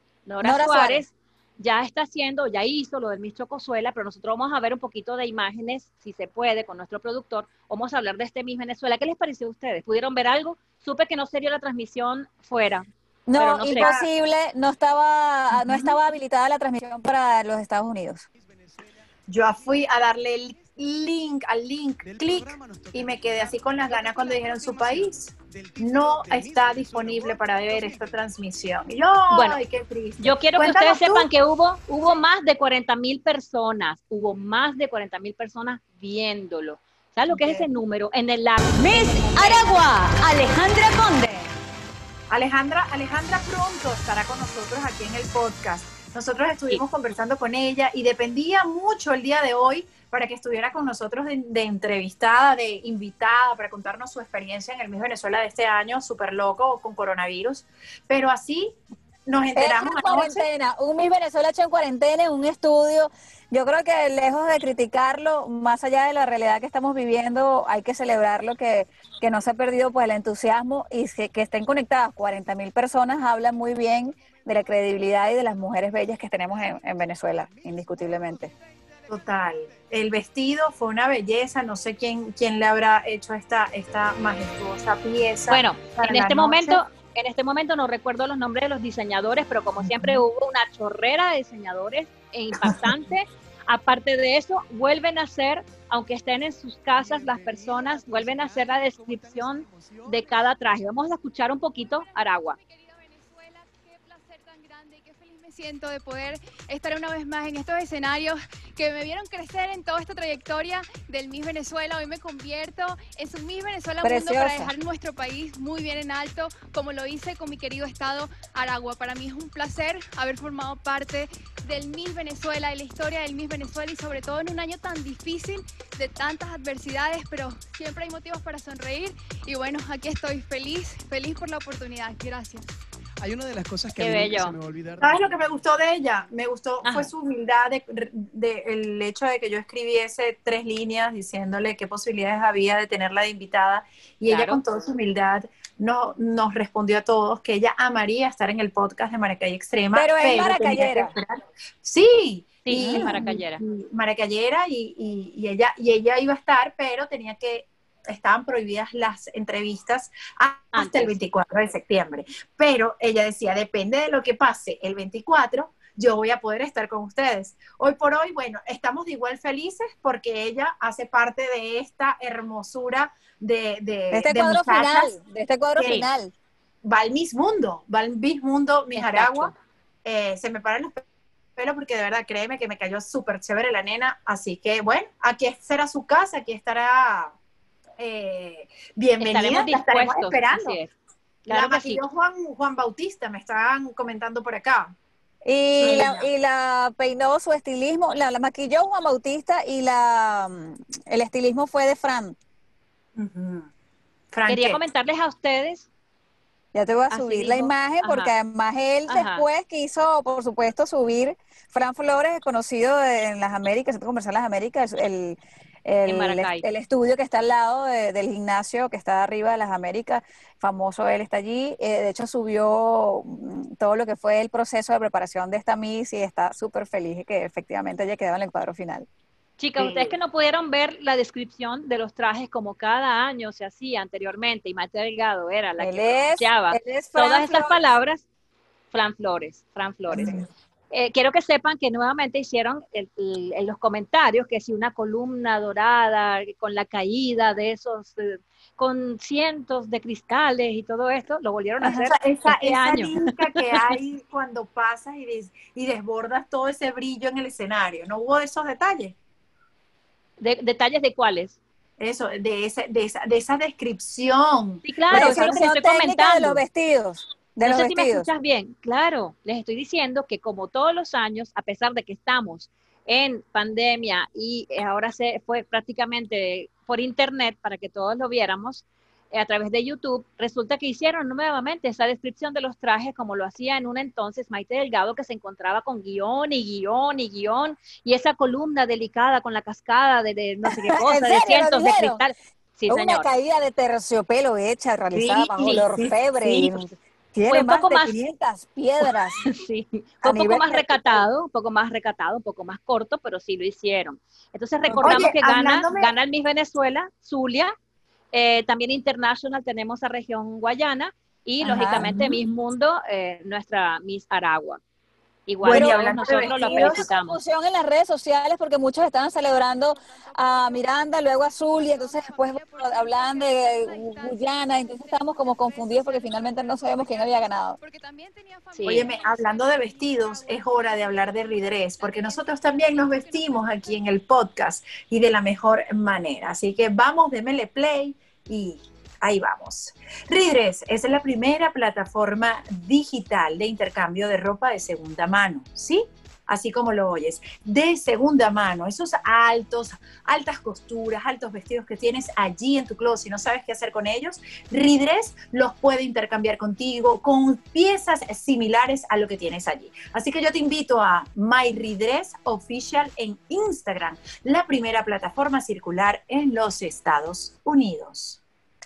Nora, Nora Suárez ya está haciendo, ya hizo lo del Miss Chocosuela, pero nosotros vamos a ver un poquito de imágenes, si se puede, con nuestro productor. Vamos a hablar de este Miss Venezuela. ¿Qué les pareció a ustedes? ¿Pudieron ver algo? Supe que no sería la transmisión fuera. No, sé. imposible, no estaba, no estaba habilitada la transmisión para los Estados Unidos. Yo fui a darle el link, al link, clic, y me quedé así con las ganas cuando dijeron su país no está disponible para ver esta transmisión. Y yo, Bueno, ay, qué triste. Yo quiero Cuéntanos que ustedes tú. sepan que hubo, hubo más de 40 mil personas, hubo más de 40 mil personas viéndolo. ¿Sabes lo que es ese número? En el. Miss Aragua, Alejandra Conde. Alejandra, Alejandra pronto estará con nosotros aquí en el podcast. Nosotros estuvimos conversando con ella y dependía mucho el día de hoy para que estuviera con nosotros de, de entrevistada, de invitada, para contarnos su experiencia en el Miss Venezuela de este año, súper loco, con coronavirus. Pero así nos enteramos en anoche. cuarentena, un Miss Venezuela hecho en cuarentena en un estudio. Yo creo que lejos de criticarlo, más allá de la realidad que estamos viviendo, hay que celebrarlo que, que no se ha perdido pues el entusiasmo y que, que estén conectadas 40 mil personas habla muy bien de la credibilidad y de las mujeres bellas que tenemos en, en Venezuela, indiscutiblemente. Total. El vestido fue una belleza, no sé quién, quién le habrá hecho esta, esta majestuosa pieza. Bueno, para en este noche. momento, en este momento no recuerdo los nombres de los diseñadores, pero como siempre hubo una chorrera de diseñadores e impactante. Aparte de eso, vuelven a hacer, aunque estén en sus casas, las personas vuelven a hacer la descripción de cada traje. Vamos a escuchar un poquito Aragua. Querida Venezuela, qué placer tan grande y qué feliz me siento de poder estar una vez más en estos escenarios que me vieron crecer en toda esta trayectoria del Miss Venezuela. Hoy me convierto en su Miss Venezuela Mundo para Preciosa. dejar nuestro país muy bien en alto, como lo hice con mi querido estado Aragua. Para mí es un placer haber formado parte del Miss Venezuela, de la historia del Miss Venezuela y sobre todo en un año tan difícil, de tantas adversidades, pero siempre hay motivos para sonreír y bueno, aquí estoy feliz, feliz por la oportunidad. Gracias. Hay una de las cosas que a mí se me va a olvidar. ¿Sabes lo que me gustó de ella? Me gustó, Ajá. fue su humildad, de, de- el hecho de que yo escribiese tres líneas diciéndole qué posibilidades había de tenerla de invitada. Y ella con toda su humildad no, nos respondió a todos que ella amaría estar en el podcast de Maracay Extrema. Pero es tenía que maracayera. Sí. Sí, es maracayera. y- maracayera y, y- y ella, y ella iba a estar, pero tenía que estaban prohibidas las entrevistas hasta Antes. el 24 de septiembre. Pero ella decía, depende de lo que pase el 24, yo voy a poder estar con ustedes. Hoy por hoy, bueno, estamos de igual felices porque ella hace parte de esta hermosura de, de, De este de cuadro final, de este cuadro final. Va al Miss Mundo, va al Miss Mundo, Miss Exacto. Aragua. Eh, se me paran los pelos porque de verdad, créeme que me cayó súper chévere la nena. Así que, bueno, aquí será su casa, aquí estará eh, bienvenida, Estaremos la estaremos esperando. es. la Claro sí. maquilló Juan, Juan Bautista, me estaban comentando por acá. Y la, y la peinó su estilismo, la, la maquilló Juan Bautista y la mm, el estilismo fue de Fran. Quería ¿qué? comentarles a ustedes Ya te voy a Así subir la imagen porque ajá. además él Ajá. después quiso, por supuesto, subir Fran Flores, conocido en las Américas, Centro Comercial Las Américas, el, el, el estudio que está al lado de- del gimnasio que está arriba de las Américas, famoso él está allí. Eh, de hecho, subió mm, todo lo que fue el proceso de preparación de esta Miss y está súper feliz que efectivamente haya quedado en el cuadro final. Chicas, Sí. ustedes que no pudieron ver la descripción de los trajes como cada año se hacía anteriormente y Maite Delgado era la Él que es, pronunciaba él es todas estas palabras, Fran Flores, Fran Flores. Eh, quiero que sepan que nuevamente hicieron el- el- en los comentarios que si una columna dorada con la caída de esos, eh, con cientos de cristales y todo esto, lo volvieron a hacer esa, esa, este esa año. lírica que hay cuando pasas y, des- y desbordas todo ese brillo en el escenario. ¿No hubo esos detalles? De- ¿Detalles de cuáles? Eso, de, ese, de, esa, de esa descripción. Sí, claro, La eso es lo que estoy técnica de comentando. los vestidos. De no los sé si me escuchas bien. Claro, les estoy diciendo que como todos los años, a pesar de que estamos en pandemia y eh, ahora se fue prácticamente por internet para que todos lo viéramos eh, a través de YouTube, resulta que hicieron nuevamente esa descripción de los trajes como lo hacía en un entonces Maite Delgado que se encontraba con guion y guion y guion y esa columna delicada con la cascada de, de no sé qué cosa, de cientos de cristal. Sí, una señor. caída de terciopelo hecha, realizada Sí, bajo el orfebre. sí. Tiene Fue un más poco de más- 500 piedras. Sí, fue un poco más de- recatado, un poco más recatado, un poco más corto, pero sí lo hicieron. Entonces recordamos Oye, que gana, gana el Miss Venezuela, Zulia, eh, también International tenemos a región Guayana y Ajá. lógicamente Miss Mundo, eh, nuestra Miss Aragua. Igual Bueno, nosotros lo felicitamos. confusión en las redes sociales porque muchos estaban celebrando a Miranda, luego a Azul y entonces después hablaban de Guyana, entonces estábamos como confundidos porque finalmente no sabemos quién había ganado. Sí. Óyeme, hablando de vestidos, es hora de hablar de Ridrés, porque nosotros también nos vestimos aquí en el podcast y de la mejor manera. Así que vamos, démele play y ahí vamos. Ridrés es la primera plataforma digital de intercambio de ropa de segunda mano, ¿sí? Así como lo oyes, de segunda mano, esos altos, altas costuras, altos vestidos que tienes allí en tu closet y no sabes qué hacer con ellos, Ridrés los puede intercambiar contigo con piezas similares a lo que tienes allí. Así que yo te invito a My Ridrés Official en Instagram, la primera plataforma circular en los Estados Unidos.